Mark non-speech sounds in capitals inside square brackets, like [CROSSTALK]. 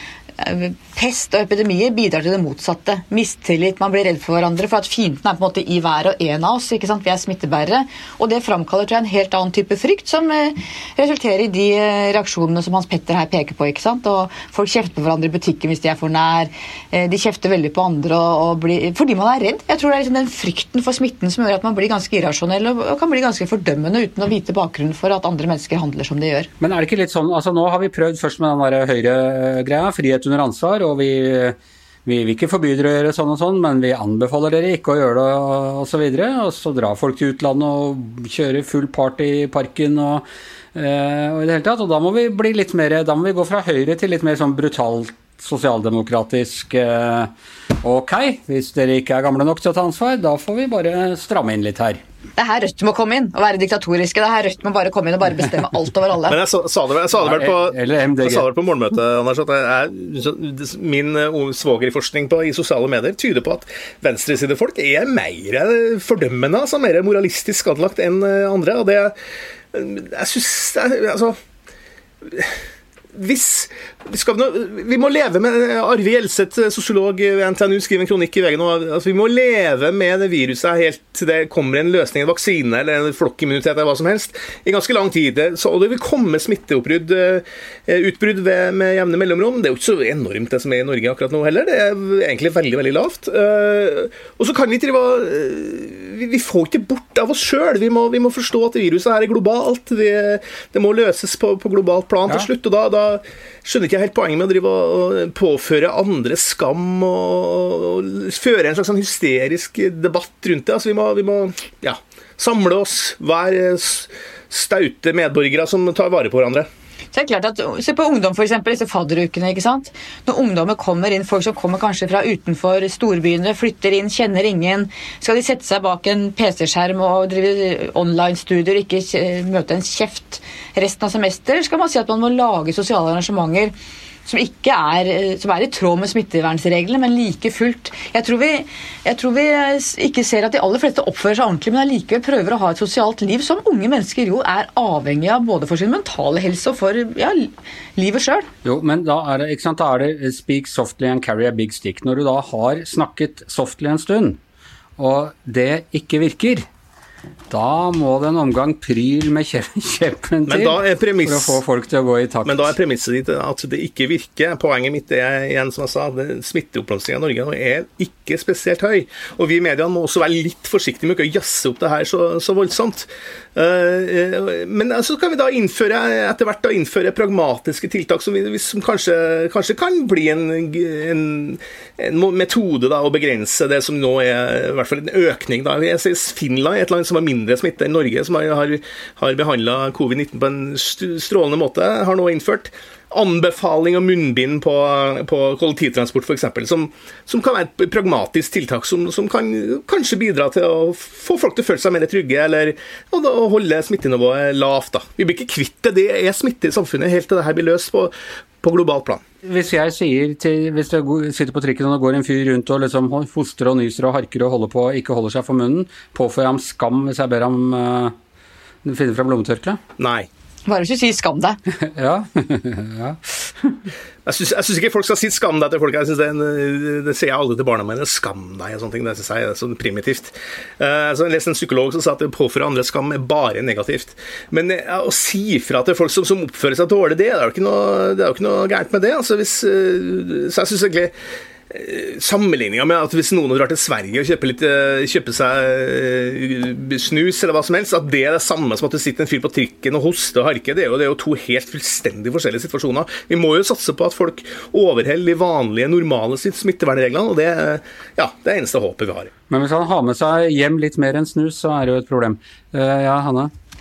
Eh, pest og epidemier bidrar til det motsatte. Mistillit, man blir redd for hverandre. For at fienden er på en måte i hver og en av oss. ikke sant? Vi er smittebærere. Og det framkaller tror en helt annen type frykt, som eh, resulterer i de eh, reaksjonene som Hans Petter her peker på. ikke sant? Og Folk kjefter på hverandre i butikken hvis de er for nær. De kjefter veldig på andre og blir, fordi man er redd. Jeg tror det er liksom den frykten for smitten som gjør at man blir ganske irrasjonell og, og kan bli ganske fordømmende uten å vite bakgrunnen for at andre mennesker handler som de gjør. Men er det ikke litt sånn, altså Nå har vi prøvd først med den høyre-greia, frihet under ansvar. og vi, vi vil ikke forby dere å gjøre sånn og sånn, men vi anbefaler dere ikke å gjøre det osv. Og, så og så drar folk til utlandet og kjører full party i parken og, eh, og, i det hele tatt. Og da må vi bli litt mer Da må vi gå fra høyre til litt mer sånn brutalt sosialdemokratisk eh, Ok, hvis dere ikke er gamle nok til å ta ansvar, da får vi bare stramme inn litt her. Det er her Rødt må komme inn og være diktatoriske. Det er her Rødt må bare komme inn og bare bestemme alt over alle. [LAUGHS] Men jeg sa, sa det, jeg sa det vel på, jeg på morgenmøtet, Anders, at jeg, min svogerforskning i sosiale medier tyder på at venstresidefolk er mer fordømmende, altså mer moralistisk anlagt enn uh, andre. Og det Jeg syns Altså hvis vi, nå, vi, må leve med Arve Gjelseth, sosiolog ved NTNU, skriver en kronikk i VG nå. Altså, vi må leve med det viruset helt til det kommer en løsning, en vaksine eller en flokkimmunitet eller hva som helst, i ganske lang tid. Så, og det vil komme smitteutbrudd med jevne mellomrom. Det er jo ikke så enormt det som er i Norge akkurat nå heller. Det er egentlig veldig, veldig lavt. Og så kan vi drive vi får ikke bort av oss sjøl. Vi, vi, må forstå at viruset her er globalt. Vi, det må løses på, på globalt plan til slutt. og da, da skjønner ikke helt poenget med å drive og påføre andre skam og, og føre en slags sånn hysterisk debatt rundt det. Altså, vi må, vi må ja, samle oss, være staute medborgere som tar vare på hverandre. Så det er klart at, Se på ungdom, f.eks. Disse fadderukene. ikke sant? Når ungdommer kommer inn, folk som kommer kanskje fra utenfor storbyene, flytter inn, kjenner ingen, skal de sette seg bak en PC-skjerm og drive online-studier og ikke møte en kjeft resten av semesteret? Skal man si at man må lage sosiale arrangementer som ikke er, som er i tråd med smittevernreglene, men like fullt jeg tror, vi, jeg tror, vi, ikke ser at de aller fleste oppfører seg ordentlig, men allikevel prøver å ha et sosialt liv som unge mennesker jo er avhengig av både for sin mentale helse og for ja, livet sjøl. Jo, men da er, det, sant, da er det 'speak softly and carry a big stick'. Når du da har snakket softly en stund, og det ikke virker, da må det en omgang pryl med kjeppen [LAUGHS] til for å få folk til å gå i takt. Men da er premisset ditt at det ikke virker. Poenget mitt er igjen, som jeg sa, smitteoppblomstringa i Norge er ikke spesielt høy. Og vi i mediene må også være litt forsiktige med å jazze opp det her så, så voldsomt. Uh, men så kan vi da innføre etter hvert da innføre pragmatiske tiltak som, vi, som kanskje, kanskje, kan bli en, en, en metode da, å begrense det som nå er i hvert fall en økning. Da. Jeg ser Finland er et land som har mindre smitte enn Norge, som har, har, har behandla covid-19 på en strålende måte, har nå innført anbefaling av munnbind på, på kollektivtransport f.eks., som, som kan være et pragmatisk tiltak som, som, kan kanskje bidra til å få folk til å føle seg mer trygge, eller å holde smittenivået lavt. Da. Vi blir ikke kvitt det. Det er smitte i samfunnet helt til det her blir løst på, på globalt plan. Hvis jeg sier til, hvis du sitter på trikken og det går en fyr rundt og liksom hoster og nyser og harker og holder på og ikke holder seg for munnen, påfører jeg ham skam hvis jeg ber ham uh, finne fram lommetørkleet? Nei. Bare hvis du sier 'skam deg'. [LAUGHS] ja. [LAUGHS] ja. Jeg syns ikke folk skal si 'skam deg' til folk. Jeg synes det, en, det sier jeg aldri til barna mine. 'Skam deg' og sånne ting. Det syns jeg er sånn primitivt. Uh, så jeg leste en psykolog som sa at å påføre andre skam er bare negativt. Men uh, å si fra til folk som, som oppfører seg dårlig, det, det er jo ikke noe, det er jo ikke noe gærent med det. Altså, hvis, uh, så jeg syns egentlig Eh, sammenligninga med at hvis noen drar til Sverige og kjøper, litt, eh, kjøper seg eh, snus eller hva som helst, at det er det samme som at det sitter en fyr på trikken og hoster og harker. Det er jo, det er jo to helt fullstendig forskjellige situasjoner. Vi må jo satse på at folk overholder de vanlige, normale smittevernreglene, og det, ja, det er eneste håpet vi har. Men hvis han har med seg hjem litt mer enn snus, så er det jo et problem. ja, Hanne?